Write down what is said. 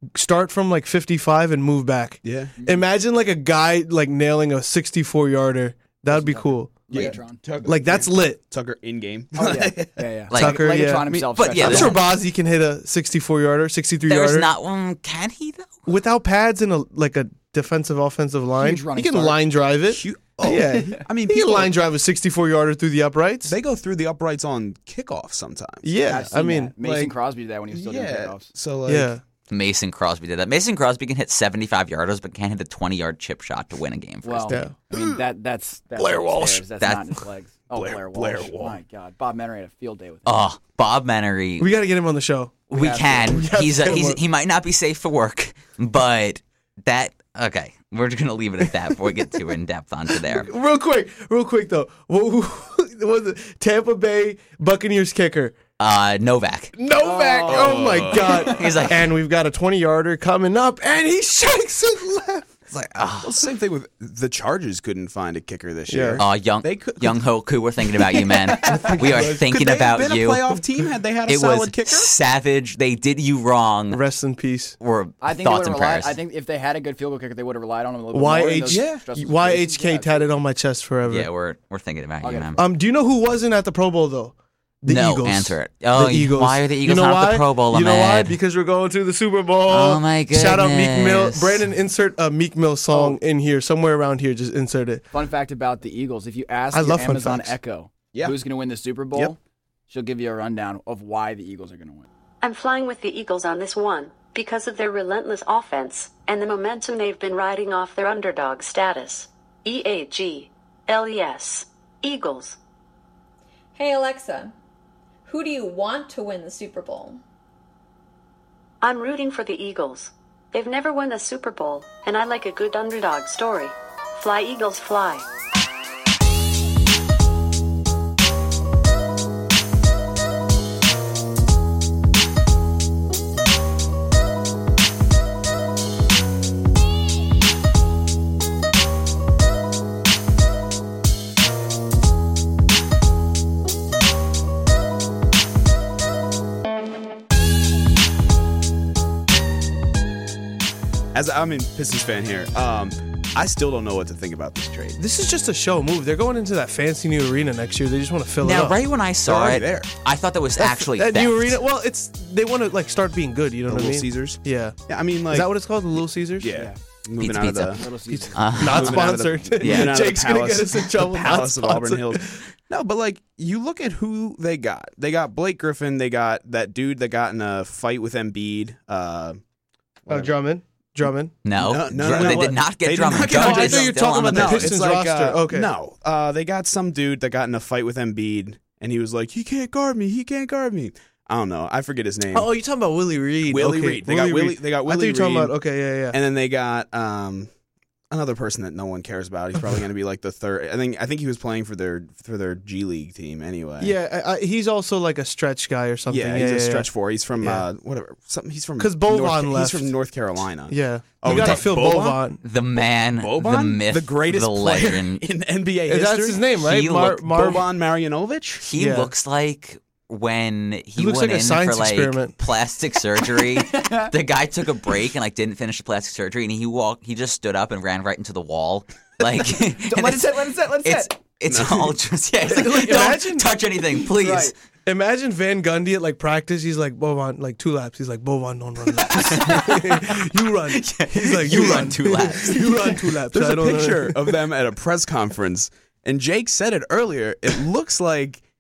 start from like 55 and move back. Yeah. Imagine like a guy like nailing a 64 yarder. That would be cool. Yeah. Megatron. Tucker. Like that's lit. Tucker in game. Oh, yeah. yeah, yeah. Like- Tucker, Megatron yeah. himself. But stretched yeah, out. I'm sure Bozzy can hit a 64 yarder, 63 There's yarder not one. Can he though? without pads and a like a defensive offensive line. Huge running He can start. line drive it. Hu- oh. Yeah, I mean, he can people- line drive a 64 yarder through the uprights. They go through the uprights on kickoff sometimes. yeah, I've seen I mean, that. Mason like- Crosby did that when he was still doing kickoffs. So like, yeah. Mason Crosby did that. Mason Crosby can hit 75 yarders, but can't hit a 20 yard chip shot to win a game. For us. Well, Yeah. I mean that that's, that's Blair Walsh. upstairs. That's, That- not in his legs. Oh, Blair- Blair, Walsh. Blair Walsh. My God, Bob Mannery had a field day with him. oh, Bob Mannery, we, We got to get him on the show. have to. can. he's a, get he's one. he might not be safe for work, but that okay. We're just gonna leave it at that before we get too in depth onto there. Real quick, real quick though. What who was it? Tampa Bay Buccaneers kicker Uh, Novak. Novak. Oh, my god. He's like- and we've got a 20 yarder coming up, and he shakes it left. It's like oh, uh, Well, same thing with the Chargers couldn't find a kicker this Yeah. year. uh, young They could- young Hoku. We're thinking about you, man. we are thinking could they about have been you. a playoff team had they had a it solid was kicker? savage. They did you wrong. Rest in peace. Or I think they thoughts would and relied, prayers. I think if they had a good field goal kicker, they would have relied on him a little bit more. in YH, those yeah. stressful situations. YHK Yeah. tatted on my chest forever. yeah, we're we're thinking about you, Okay. Oh, man. Um, do you know who wasn't at the Pro Bowl though? The no, Eagles. answer it. Oh, the you- Eagles. why are the Eagles you know not why? at the Pro Bowl? You know why? Ahmed? Because we're going to the Super Bowl. Oh, my Shout out Meek Mill. goodness. Oh. Brandon, insert a Meek Mill song in here somewhere around here. Just insert it. Fun fact about the Eagles: if you ask I your love fun Amazon facts. Echo Yeah. who's going to win the Super Bowl, Yep. she'll give you a rundown of why the Eagles are going to win. I'm flying with the Eagles on this one because of their relentless offense and the momentum they've been riding off their underdog status. E A G L E S. Eagles. Hey Alexa, who do you want to win the Super Bowl? I'm rooting for the Eagles. They've never won a Super Bowl, and I like a good underdog story. Fly Eagles fly. As I'm a Pistons fan here, um, I still don't know what to think about this trade. This is just a show move. They're going into that fancy new arena next year. They just want to fill it Now, up. right when I saw already it, there. I thought that was actually that new theft. arena. Well, it's they want to like start being good. You know The what I Little mean? Caesars? Yeah. Yeah, I mean, like, is that what it's called? The Little Caesars. yeah. Moving Pizza, out pizza. of the Little season. Uh, Not moving out of the- sponsored. Yeah. moving out of the Jake's gonna palace- get us in trouble. the Not Palace of Auburn sponsored. Hills. No, but like you look at who they got. They got Blake Griffin. They got that dude that got in a fight with Embiid. Uh, Oh, Drummond. Drummond. No, No, no, Dr- no, they no. did not get They did Drummond. not get Drummond Drummond. is I thought you were still talking on the about bench. the Pistons roster, uh, okay. No, uh, they got some dude that got in a fight with Embiid, and he was like, "He can't guard me. He can't guard me." I don't know. I forget his name. Oh, you're talking about Willie Reed. Willie okay. Reed. They got Willie- they got I thought Willie you were talking Reed. about. Okay, yeah, yeah. And then they got um, another person that no one cares about. He's probably going to be like the third. I think. I think he was playing for their for their G League team anyway. yeah, I, I, he's also like a stretch guy or something. Yeah, Yeah, he's yeah, a yeah. stretch four. He's from Yeah. uh, whatever. Something. He's from 'Cause Boban North- left. He's from North Carolina. Yeah, Oh, you we gotta got feel Boban? Boban. The man, the Boban, myth, the greatest the player legend. in NBA history. That's his name, right? He Mar- looked- Mar- Boban Marjanovic. He Yeah. looks like when he, looks went like a in science for like experiment. plastic surgery. the guy took a break and like didn't finish the plastic surgery, and he walked. He just stood up and ran right into the wall. Like, and Let it it's- sit. Let it sit. Let it It's sit. it's all just yeah. It's like, don't Imagine- touch anything, please. Right. Imagine Van Gundy at like practice. He's like Boban, like two laps. He's like Boban, don't run laps. you run. He's like you run two laps. you run two laps. There's I a don't know. picture of them at a press conference, and Jake said it earlier. It looks like